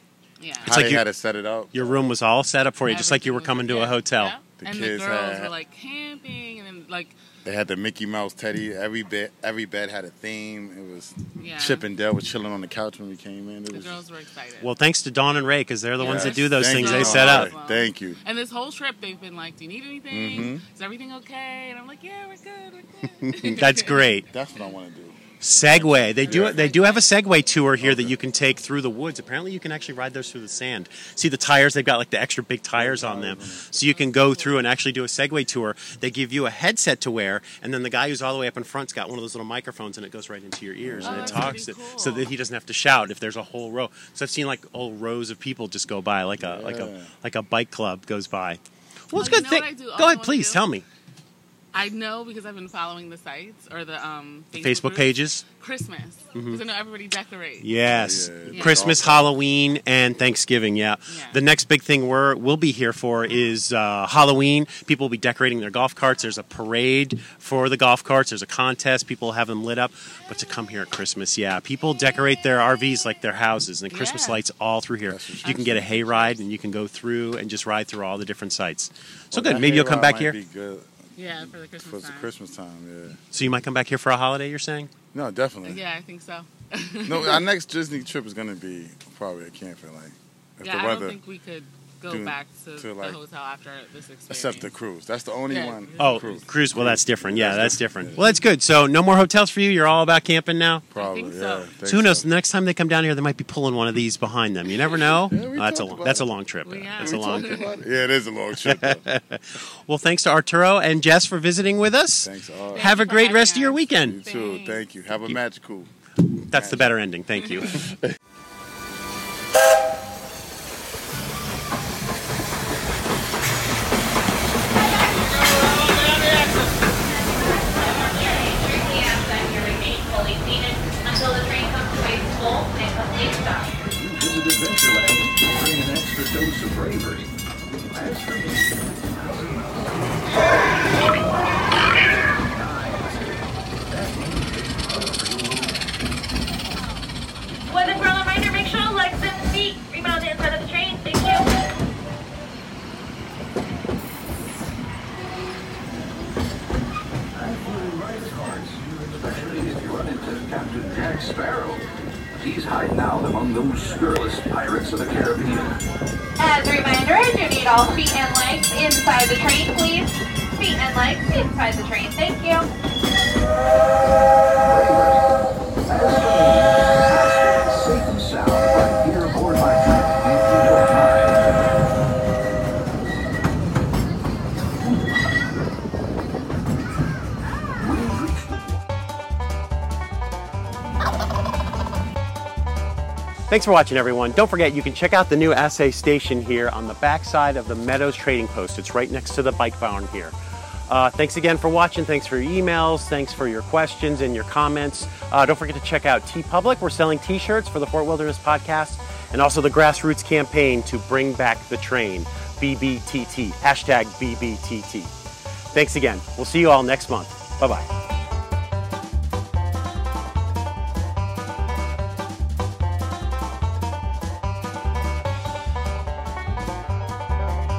Yeah. how like they you- had to set it up. Your room was all set up for you, just like you were coming to a Yeah, hotel. yeah. The and kids the girls had- were like camping and then like They had the Mickey Mouse teddy. Every bed, every bed had a theme. It was yeah. Chip and Dale was chilling on the couch when we came in. It The was girls were excited. Well, thanks to Dawn and Ray because they're the ones that Yes. do those Thank things. you, They Dawn set and up. Ray. Thank you. And this whole trip, they've been like, "Do you need anything? Mm-hmm. Is everything okay?" And I'm like, "Yeah, we're good. We're good." That's great. That's what I want to do. Segway. They do. They do have a Segway tour here that you can take through the woods. Apparently, you can actually ride those through the sand. See the tires. They've got like the extra big tires on them, so you can go through and actually do a Segway tour. They give you a headset to wear, and then the guy who's all the way up in front's got one of those little microphones, and it goes right into your ears and Oh, it that's talks, pretty it- so cool. that he doesn't have to shout if there's a whole row. So I've seen like whole rows of people just go by, like a like Yeah. a like a bike club goes by. Well, it's Oh, good you know thing. what I do also Go ahead, wanna please do? tell me. I know because I've been following the sites or the um, Facebook, Facebook groups. pages. Mm-hmm. Christmas because I know everybody decorates. Yes. Yeah, Yeah. Christmas, Halloween, and Thanksgiving. Yeah. Yeah. The next big thing we're we'll be here for is uh, Halloween. People will be decorating their golf carts. There's a parade for the golf carts. There's a contest. People have them lit up. But to come here at Christmas, yeah, people decorate their RVs like their houses, and the Christmas Yeah. lights all through here. You can get a hay ride, and you can go through and just ride through all the different sites. So Well, good. that Maybe you'll hayride come back might here. Be good Yeah, for the Christmas for the time. Christmas time. Yeah. So you might come back here for a holiday. You're saying? No, definitely. Yeah, I think so. No, our next Disney trip is gonna be probably a camping. Like if yeah, the I weather, don't think we could go do- back to, to, the like- hotel after this experience. except the cruise. That's the only Yeah. one. Oh, cruise. cruise. Well, that's different. Yeah, that's That's different. Well, that's good. So no more hotels for you. You're all about camping now. Probably. think yeah, uh, so. think So who knows? so. The next time they come down here, they might be pulling one of these behind them. You never know. Yeah, we Uh, that's a talked long, about that's a it. long trip. We have. That's a We long. Yeah, it is a long trip. though. Well, thanks to Arturo and Jess for visiting with us. Thanks. All right. Have a Thank you for great rest of having your us. You weekend. too. Thank you. Have a magical. That's the better ending. Thank you. until the train comes to a full and complete stop. Visit Adventureland. Bring an extra dose of bravery. That's for me. One umbrella reminder, make sure all legs and feet rebound the inside of the train. Thank you. I flew rice cards, especially if you run into Captain Jack Sparrow. He's hiding out among those scurrilous pirates of the Caribbean. As a reminder, I do need all feet and legs inside the train, please. Feet and legs inside the train. Thank you. Safe and sound right here aboard my train. If you don't mind. Thanks for watching, everyone. Don't forget, you can check out the new assay station here on the backside of the Meadows Trading Post. It's right next to the bike barn here. Uh, thanks again for watching. Thanks for your emails. Thanks for your questions and your comments. Uh, don't forget to check out T Public. We're selling t shirts for the Fort Wilderness podcast and also the grassroots campaign to bring back the train. BBTT. Hashtag BBTT. Thanks again. We'll see you all next month. Bye bye.